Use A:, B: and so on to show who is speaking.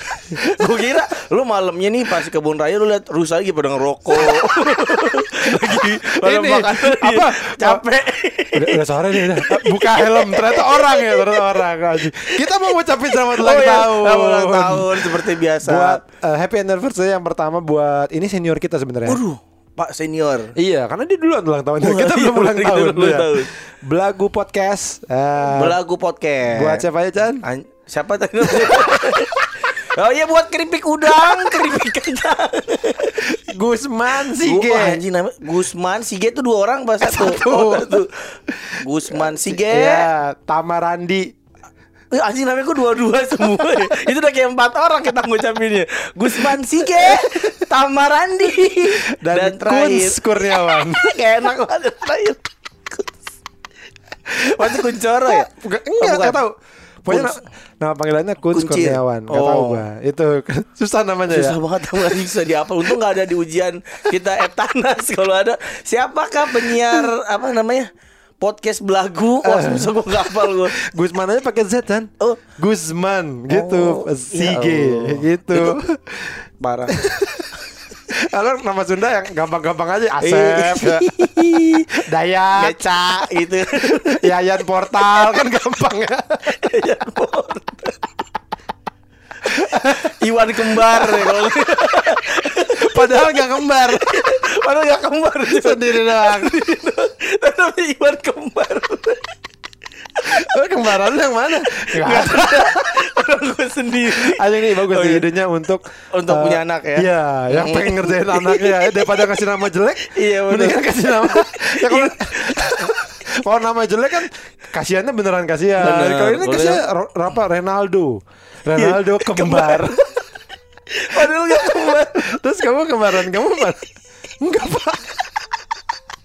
A: Gue kira lu malamnya nih pas kebun raya lu lihat rusa lagi pada ngerokok lagi pada
B: Ini,
A: makan
B: apa?
A: capek
B: udah, udah sore nih udah buka helm ternyata orang ya ternyata orang anjing. Kita mau ngucapin selamat ulang
A: Oh iya,
B: tahun.
A: selamat ulang tahun seperti biasa.
B: Buat uh, happy anniversary yang pertama buat ini senior kita sebenarnya.
A: Waduh, Pak senior.
B: Iya, karena dia duluan ulang tahun.
A: Oh,
B: kita
A: iya,
B: belum ulang
A: kita
B: tahun.
A: belum
B: ya.
A: tahun.
B: Belagu podcast. Uh,
A: Belagu podcast.
B: Buat siapa ya, Chan?
A: An- siapa tadi? oh iya buat keripik udang, keripik kentang.
B: Gusman
A: Sige.
B: Sige.
A: anjing namanya Gusman Sige itu dua orang bahasa satu.
B: Satu.
A: Oh, satu. Gusman Sige.
B: Iya, Tamarandi.
A: Eh, anjing namanya kok dua-dua semua ya? Itu udah kayak empat orang kita ngucapinnya Gusman Sige Tamarandi
B: Dan, Kuns Kurniawan.
A: Kayak enak banget terakhir Masih kuncoro ya?
B: Bukan,
A: Oh,
B: enggak, enggak tahu. Pokoknya
A: Kuns.
B: na- nama panggilannya
A: Kuncir.
B: Kurniawan. Enggak
A: Oh.
B: tahu gua. Itu susah namanya
A: Susah
B: ya.
A: banget nggak bisa dihafal Untung gak ada di ujian kita Eptanas Kalau ada Siapakah penyiar Apa namanya Podcast belagu Wah susah gue gak hafal gue
B: Gusman aja pakai Z kan?
A: Oh.
B: Gusman gitu,
A: Oh,
B: Sige
A: ya
B: gitu.
A: Parah
B: Kalau nama Sunda yang gampang-gampang aja Asep, ya. Dayak,
A: Beca gitu.
B: Yayan Portal kan gampang ya.
A: Iwan kembar ya kalau
B: Padahal nggak kembar,
A: Padahal gak kembar.
B: Sendiri doang.
A: Tapi Iwan kembar
B: kembaran yang mana? Nggak ada.
A: Gue sendiri
B: Aja nih bagus
A: Oh, iya.
B: idenya untuk
A: Untuk
B: eh,
A: punya anak ya?
B: Iya, yang pengen ngerjain anaknya ya, daripada kasih nama jelek.
A: Iya.
B: Mendingan kasih nama. ya kalau kalau nama jelek kan kasihannya beneran kasihan.
A: Bener.
B: Kalau ini kasihan Ro- apa Ronaldo. Ronaldo kembar.
A: Padahal gak kembar
B: Terus kamu kembaran kamu apa? Enggak pak.